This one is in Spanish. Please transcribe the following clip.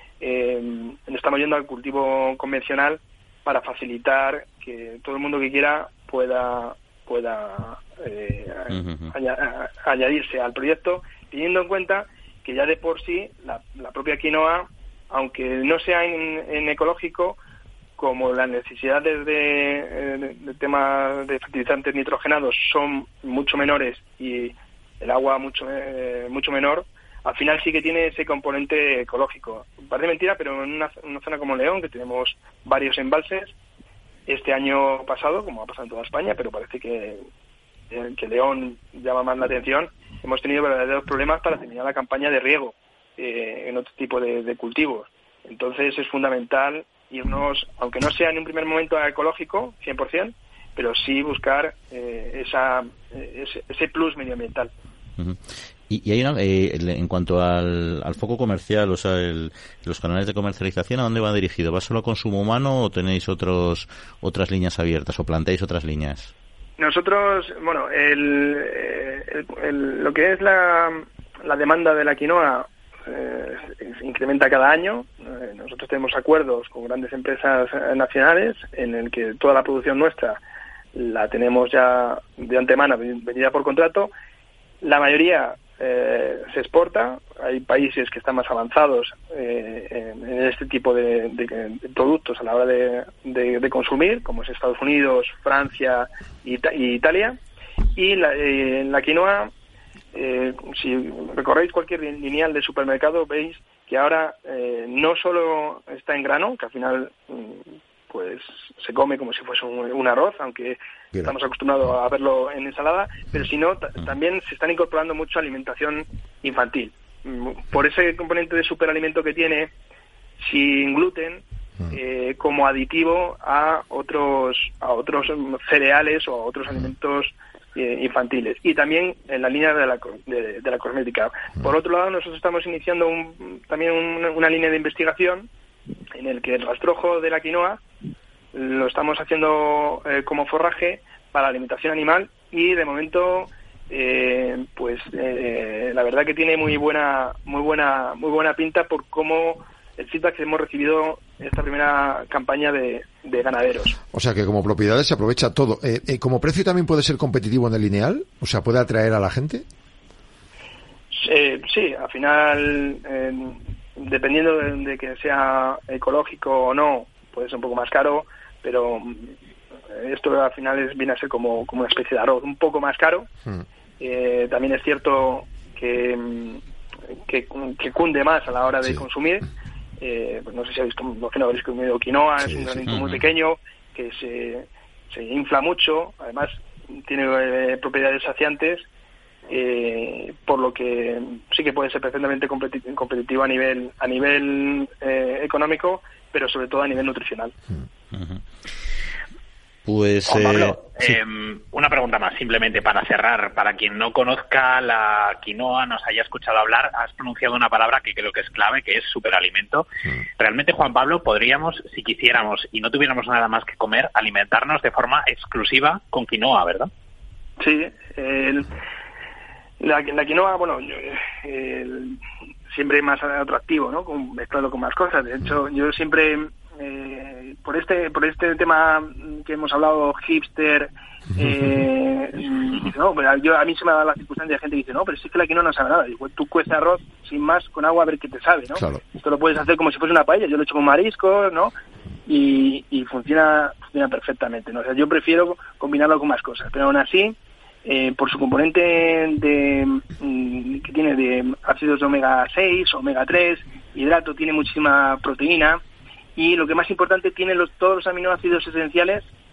Eh, estamos yendo al cultivo convencional para facilitar que todo el mundo que quiera pueda pueda eh, añadirse al proyecto, teniendo en cuenta que ya de por sí la, propia quinoa, aunque no sea en ecológico, como las necesidades de, de, temas de fertilizantes nitrogenados son mucho menores y el agua mucho eh, mucho menor, al final sí que tiene ese componente ecológico. Parece mentira, pero en una, zona como León, que tenemos varios embalses, este año pasado, como ha pasado en toda España, pero parece que, que León llama más la atención, hemos tenido verdaderos problemas para terminar la campaña de riego eh, en otro tipo de, de cultivos. Entonces es fundamental irnos, aunque no sea en un primer momento ecológico, 100%, pero sí buscar eh, esa, ese, plus medioambiental. Y, hay una, eh, en cuanto al, foco comercial, o sea, los canales de comercialización, ¿a dónde va dirigido? ¿Va solo a consumo humano o tenéis otros, otras líneas abiertas o planteáis otras líneas? Nosotros, bueno, el, el, lo que es la, la demanda de la quinoa eh, incrementa cada año. Eh, nosotros tenemos acuerdos con grandes empresas eh, nacionales en el que toda la producción nuestra la tenemos ya de antemano venida por contrato. La mayoría se exporta. Hay países que están más avanzados en, este tipo de, productos a la hora de, consumir, como es Estados Unidos, Francia y Italia Y la, eh, la quinoa, eh, si recorréis cualquier lineal de supermercado, veis que ahora eh, no solo está en grano, que al final mm, pues se come como si fuese un, arroz, aunque estamos acostumbrados a verlo en ensalada, pero sino también se están incorporando mucho alimentación infantil. Mm, por ese componente de superalimento que tiene, sin gluten, eh, como aditivo a otros a otros cereales o a otros alimentos eh, infantiles y también en la línea de la, de, la cosmética. Por otro lado, nosotros estamos iniciando también una línea de investigación en el que el rastrojo de la quinoa lo estamos haciendo eh, como forraje para alimentación animal y de momento eh, pues la verdad que tiene muy buena muy buena muy buena pinta por cómo el feedback que hemos recibido esta primera campaña de, ganaderos. O sea que como propiedades se aprovecha todo. Eh, eh, ¿Como precio también puede ser competitivo en el lineal? O sea, ¿puede atraer a la gente? Eh, sí, al final, dependiendo de, que sea ecológico o no, puede ser un poco más caro, pero esto al final viene a ser como, una especie de arroz, un poco más caro. Hmm. también es cierto que, que, cunde más a la hora de consumir eh, pues no sé si habéis, no habréis comido quinoa, es un granito muy pequeño que se, se infla mucho, además tiene eh, propiedades saciantes, eh, por lo que sí que puede ser perfectamente competitivo a nivel a nivel eh, económico, pero sobre todo a nivel nutricional. Pues Pablo, eh, em, una pregunta más, simplemente para cerrar. Para quien no conozca la quinoa, nos haya escuchado hablar, has pronunciado una palabra que creo que es clave, que es superalimento. Mm. Realmente, Juan Pablo, podríamos, si quisiéramos y no tuviéramos nada más que comer, alimentarnos de forma exclusiva con quinoa, ¿verdad? Sí. la, quinoa, bueno, siempre es más atractivo, ¿no? mezclado con más cosas. De hecho, yo siempre eh, por este por este tema que hemos hablado hipster eh, no, yo, a mí se me dado la circunstancia de gente que dice, no, pero sí que la quinoa no sabe nada. Digo, tú cuesta arroz sin más con agua a ver qué te sabe, ¿no? Esto lo puedes hacer como si fuese una paella, yo lo he hecho con mariscos, ¿no? Y, y funciona, funciona perfectamente, ¿no? O sea, yo prefiero combinarlo con más cosas, pero aún así, eh, por su componente de, mm, que tiene de ácidos de omega 6, omega 3, hidrato, tiene muchísima proteína, y lo que más importante tiene los, todos los aminoácidos esenciales